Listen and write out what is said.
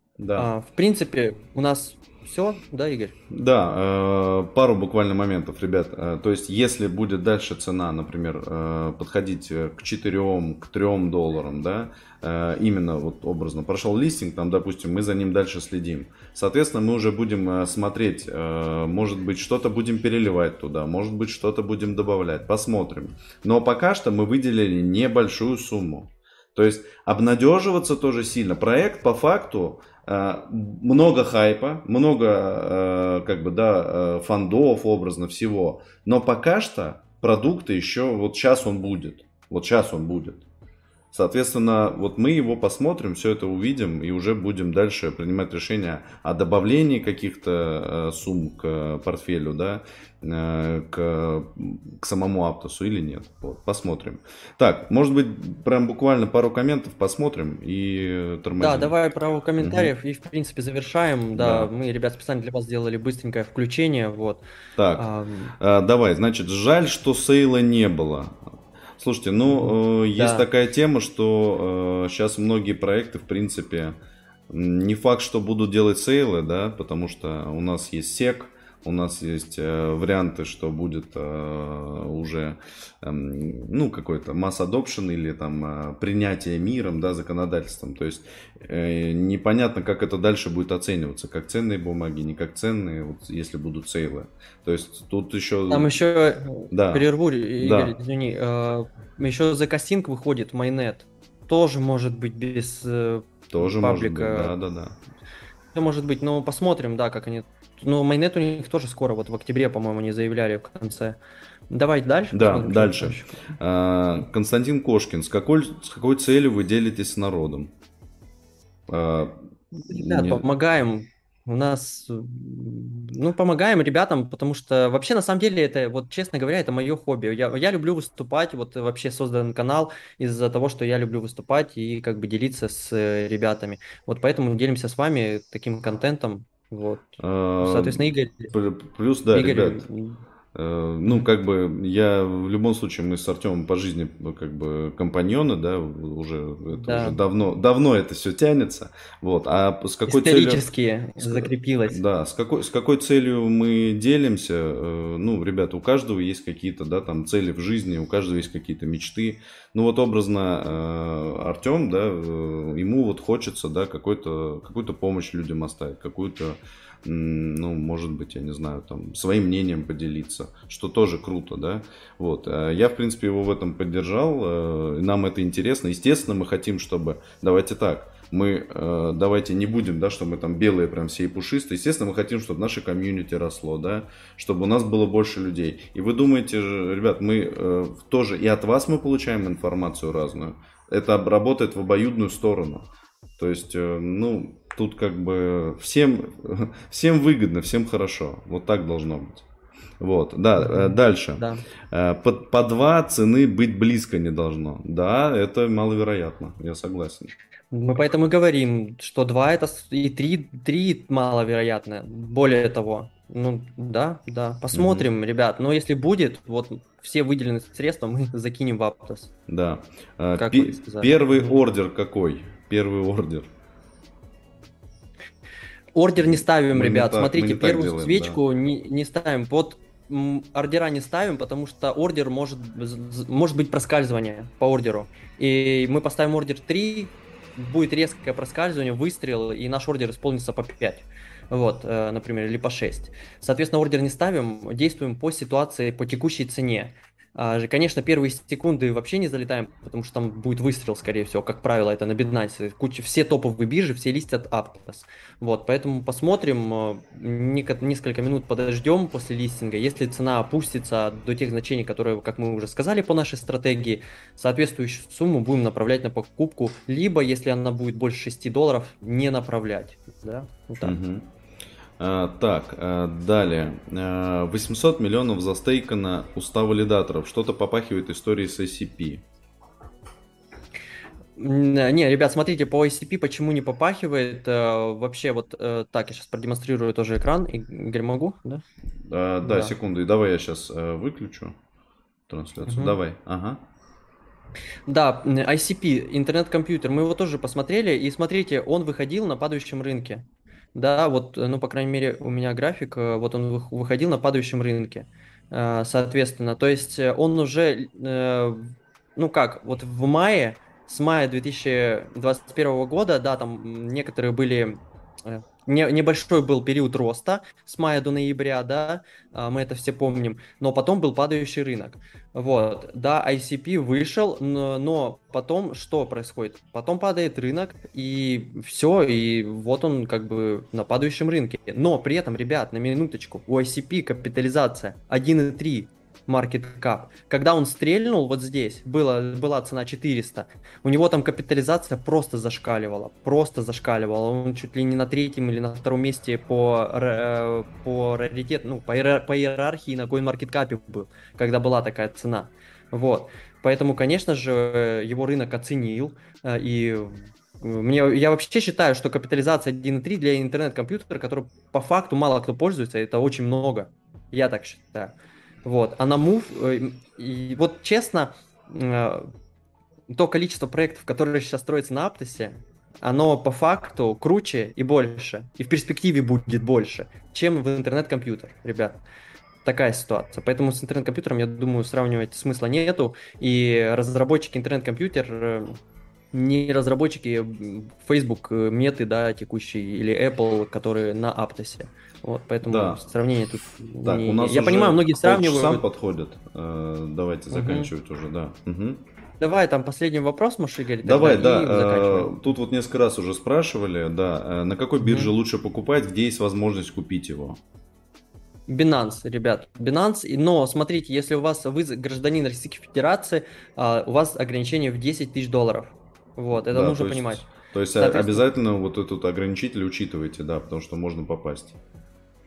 Да. А, в принципе, у нас Все, да, Игорь? Да, э, пару буквально моментов, ребят. Э, то есть, если будет дальше цена, например, э, подходить к 4, к 3 долларам, да, именно вот образно прошел листинг, там, допустим, мы за ним дальше следим. Соответственно, мы уже будем смотреть, может быть, что-то будем переливать туда, может быть, что-то будем добавлять, посмотрим. Но пока что мы выделили небольшую сумму. То есть обнадеживаться тоже сильно. Проект по факту Э, много хайпа, много э, как бы да э, фандов образно всего, но пока что продукта еще вот сейчас он будет, вот сейчас он будет. Соответственно, вот мы его посмотрим, все это увидим и уже будем дальше принимать решение о добавлении каких-то сумм к портфелю, да, Э, к, к самому Аптосу или нет. Вот, посмотрим. Так, может быть, прям буквально пару комментов посмотрим и тормозим. Да, давай пару комментариев угу. и, в принципе, завершаем. Да, да, мы, ребят, специально для вас сделали быстренькое включение. Вот. Так, а, давай, значит, жаль, что сейла не было. Слушайте, ну, э, есть да. такая тема, что э, сейчас многие проекты, в принципе, не факт, что будут делать сейлы, да, потому что у нас есть сек, у нас есть э, варианты, что будет э, уже эм, ну, какой-то масс adoption или там э, принятие миром, да, законодательством. То есть непонятно, как это дальше будет оцениваться, как ценные бумаги, не как ценные, вот, если будут сейлы. То есть тут еще... Там еще, да. перерву, Игорь, да. извини, еще за кастинг выходит майнет. Тоже может быть без Тоже паблика. может быть, да, да, да. Все может быть, но посмотрим, да, как они ну, майнет у них тоже скоро, вот в октябре, по-моему, они заявляли в конце. Давай дальше. Да, посмотрим, дальше. А, Константин Кошкин, с какой, с какой целью вы делитесь с народом? А, Ребят, Нет. помогаем. У нас, ну, помогаем ребятам, потому что вообще, на самом деле, это, вот, честно говоря, это мое хобби. Я, я люблю выступать, вот, вообще создан канал из-за того, что я люблю выступать и, как бы, делиться с э, ребятами. Вот поэтому делимся с вами таким контентом, вот. А, Соответственно, Игорь... Плюс, да, Игорь... ребят, ну, как бы, я в любом случае, мы с Артемом по жизни, как бы, компаньоны, да, уже, это да. уже давно, давно это все тянется, вот, а с какой Исторически целью... закрепилось. Да, с какой, с какой целью мы делимся, э, ну, ребята, у каждого есть какие-то, да, там, цели в жизни, у каждого есть какие-то мечты, ну, вот образно э, Артем, да, ему вот хочется, да, какой-то, какую-то помощь людям оставить, какую-то ну, может быть, я не знаю, там, своим мнением поделиться, что тоже круто, да, вот, э, я, в принципе, его в этом поддержал, э, нам это интересно, естественно, мы хотим, чтобы, давайте так, мы э, давайте не будем, да, что мы там белые прям все и пушистые. Естественно, мы хотим, чтобы наше комьюнити росло, да, чтобы у нас было больше людей. И вы думаете, ребят, мы тоже и от вас мы получаем информацию разную. Это работает в обоюдную сторону. То есть, ну, тут как бы всем, всем выгодно, всем хорошо. Вот так должно быть. Вот, да, э, дальше. Да. Э, по, по два цены быть близко не должно. Да, это маловероятно, я согласен. Мы поэтому и говорим, что два это и три, три маловероятно. Более того, ну да, да, посмотрим, mm-hmm. ребят. Но если будет, вот все выделенные средства мы закинем в Аптос. Да. Как П- первый ордер какой? первый ордер. Ордер не ставим, мы ребят. Не Смотрите, первую делаем, свечку да. не, не ставим. Вот ордера не ставим, потому что ордер может, может быть проскальзывание по ордеру. И мы поставим ордер 3, будет резкое проскальзывание, выстрел, и наш ордер исполнится по 5. Вот, э, например, или по 6. Соответственно, ордер не ставим, действуем по ситуации, по текущей цене. А, конечно, первые секунды вообще не залетаем, потому что там будет выстрел, скорее всего, как правило, это на Binance. Куча, все топовые биржи, все листят Aptos. Вот, поэтому посмотрим, а, несколько минут подождем после листинга. Если цена опустится до тех значений, которые, как мы уже сказали, по нашей стратегии, соответствующую сумму будем направлять на покупку, либо, если она будет больше 6 долларов, не направлять. Да? Вот так. Угу. А, так, а, далее. А, 800 миллионов застейкано у 100 валидаторов. Что-то попахивает историей с ICP. Не, ребят, смотрите, по ICP почему не попахивает. Вообще, вот э, так, я сейчас продемонстрирую тоже экран. Игорь, могу, да? А, да, да, секунду. Давай я сейчас э, выключу трансляцию. Угу. Давай, ага. Да, ICP, интернет-компьютер, мы его тоже посмотрели, и смотрите, он выходил на падающем рынке да, вот, ну, по крайней мере, у меня график, э, вот он выходил на падающем рынке, э, соответственно, то есть э, он уже, ну как, вот в мае, с мая 2021 года, да, там некоторые были не, небольшой был период роста с мая до ноября, да, а, мы это все помним, но потом был падающий рынок. Вот, да, ICP вышел, но, но потом что происходит? Потом падает рынок, и все, и вот он как бы на падающем рынке. Но при этом, ребят, на минуточку, у ICP капитализация 1,3 market cap. Когда он стрельнул вот здесь, было, была цена 400, у него там капитализация просто зашкаливала, просто зашкаливала. Он чуть ли не на третьем или на втором месте по, э, по раритет, ну, по, по иерархии на CoinMarketCap был, когда была такая цена. Вот. Поэтому, конечно же, его рынок оценил, э, и мне, я вообще считаю, что капитализация 1.3 для интернет-компьютера, который по факту мало кто пользуется, это очень много. Я так считаю. Вот. А на Move, э, и вот честно, э, то количество проектов, которые сейчас строятся на Аптосе, оно по факту круче и больше, и в перспективе будет больше, чем в интернет-компьютер, ребят. Такая ситуация. Поэтому с интернет-компьютером, я думаю, сравнивать смысла нету. И разработчики интернет-компьютер э, не разработчики Facebook, Меты, да, текущие, или Apple, которые на Аптосе. Вот, поэтому да. сравнение тут так, не... у нас Я понимаю, многие сравнивают. Сам подходит. Э, давайте заканчивать угу. уже, да. Угу. Давай, там последний вопрос, Игорь? Давай, да. Э, тут вот несколько раз уже спрашивали, да. Э, на какой бирже угу. лучше покупать, где есть возможность купить его? Binance, ребят, Binance, но смотрите, если у вас, вы гражданин Российской Федерации, а, у вас ограничение в 10 тысяч долларов. Вот, это да, нужно то есть, понимать. То есть обязательно вот этот ограничитель учитывайте, да, потому что можно попасть.